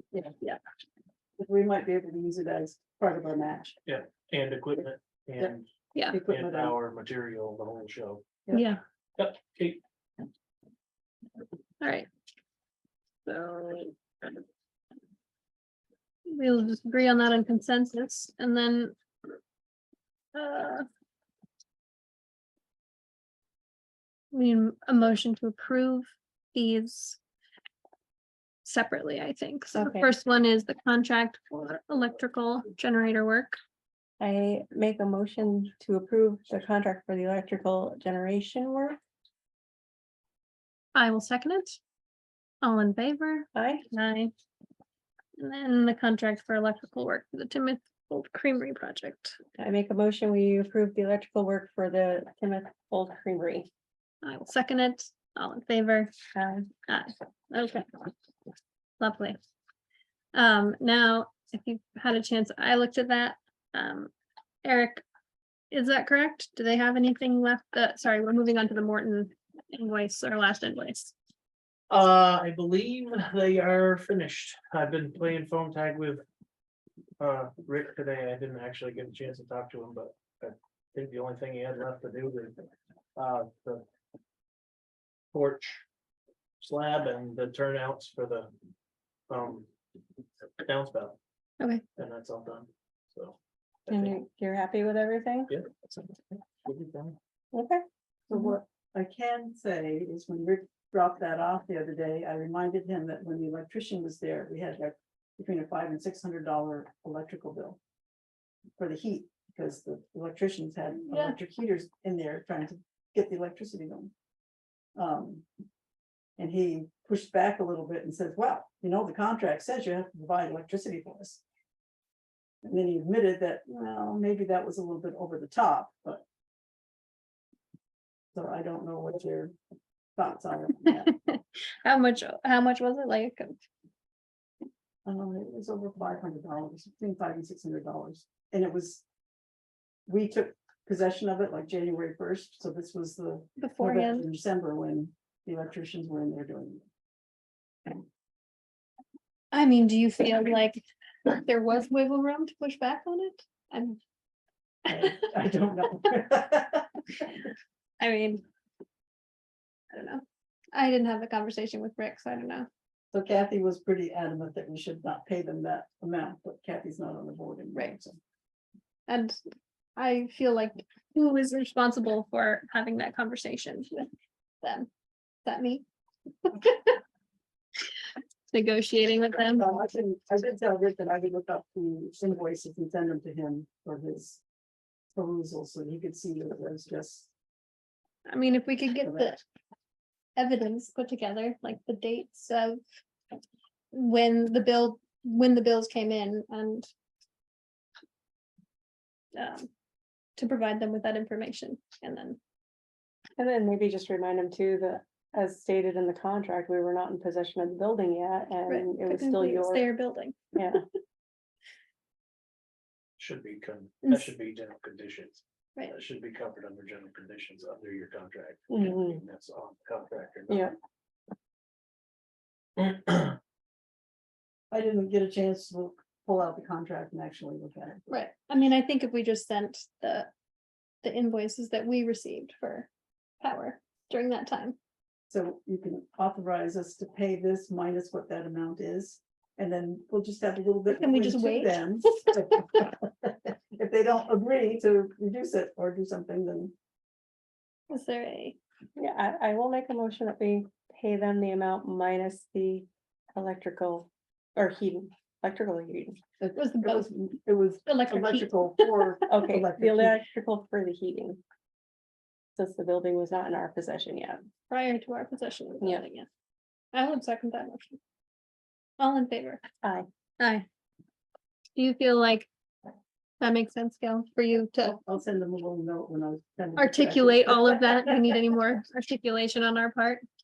Yeah, yeah. We might be able to use it as part of our match. And equipment and, Yeah. Equipment and and- our material, the whole show. Yeah. Yeah, Yep, okay, all right. So. We'll just agree on that on consensus and then. uh, We, need a motion to approve these. Separately, I think. So the Okay. first one is the contract for electrical generator work. I make a motion to approve the contract for the electrical generation work. I will second it. All in favor? Aye. Aye. And then the contract for electrical work, for the Timoth Old Creamery project. I make a motion, we approve the electrical work for the Timoth Old Creamery. I will second it. All in favor? Aye. Aye. Okay. Lovely. Um, now, if you had a chance, I looked at that. Um, Eric, is that correct? Do they have anything left? Uh, sorry, we're moving on to the Morton invoice, our last invoice. Uh, I believe they are finished. I've been playing phone tag with. Uh, Rick today. I didn't actually get a chance to talk to him, but I think the only thing he had left to do was, uh, the. Porch slab and the turnouts for the, um, downspout, Okay, and that's all done, so. I And think- you- you're happy with everything? Yeah. that's it. We'll be done. Okay. So what I can say is when Rick dropped that off the other day, I reminded him that when the electrician was there, we had like between a five and six hundred dollar electrical bill. For the heat, because the electricians had Yeah. electric heaters in there trying to get the electricity going. Um. And he pushed back a little bit and says, well, you know, the contract says you have to provide electricity for us. And then he admitted that, well, maybe that was a little bit over the top, but so I don't know what your thoughts are. on that. how much, how much was it like? Um, it was over five hundred dollars, between five and six hundred dollars, and it was. We took possession of it like January first, so this was the. November, Beforehand? and December when the electricians were in there doing it. I mean, do you feel like there was wiggle room to push back on it? I'm, I- I don't know. I mean. I don't know. I didn't have the conversation with Rick, so I don't know. So Kathy was pretty adamant that we should not pay them that amount, but Kathy's not on the board anymore. Right. so. And I feel like who is responsible for having that conversation with them? Is that me? Negotiating with them. Um, I did I did tell Rick that I would look up the invoices and send them to him for his perusal, so he could see that it was just. I mean, if we could get the Correct. evidence put together, like the dates of when the bill, when the bills came in and um, to provide them with that information and then, And then maybe just remind them too that as stated in the contract, we were not in possession of the building yet and it right, was still technically it's yours. their building. Yeah. Should be, con- Ins- that should be general conditions. Mm. Right. That should be covered under general conditions under your contract. Mhm. Mm-hmm. And That's on the contract. or Yeah. not. I didn't get a chance to look- pull out the contract and actually look at it. Right, I mean, I think if we just sent the, the invoices that we received for power during that time. So you can authorize us to pay this minus what that amount is, and then we'll just have a little bit. Can we between just two wait? then. If they don't agree to reduce it or do something, then Is there a, Yeah, I, I will make a motion that we pay them the amount minus the electrical or heating, electrical heating. it was the it both was, it was electric heat? electrical for Okay, Electric the heat. electrical for the heating. Since the building was not in our possession yet. prior to our possession of the Yeah. building, yeah. I would second that motion. All in favor? Aye. Aye. Do you feel like that makes sense, Gail, for you to I'll I'll send them a little note when I. send them the check. articulate all of that? Do you need any more articulation on our part?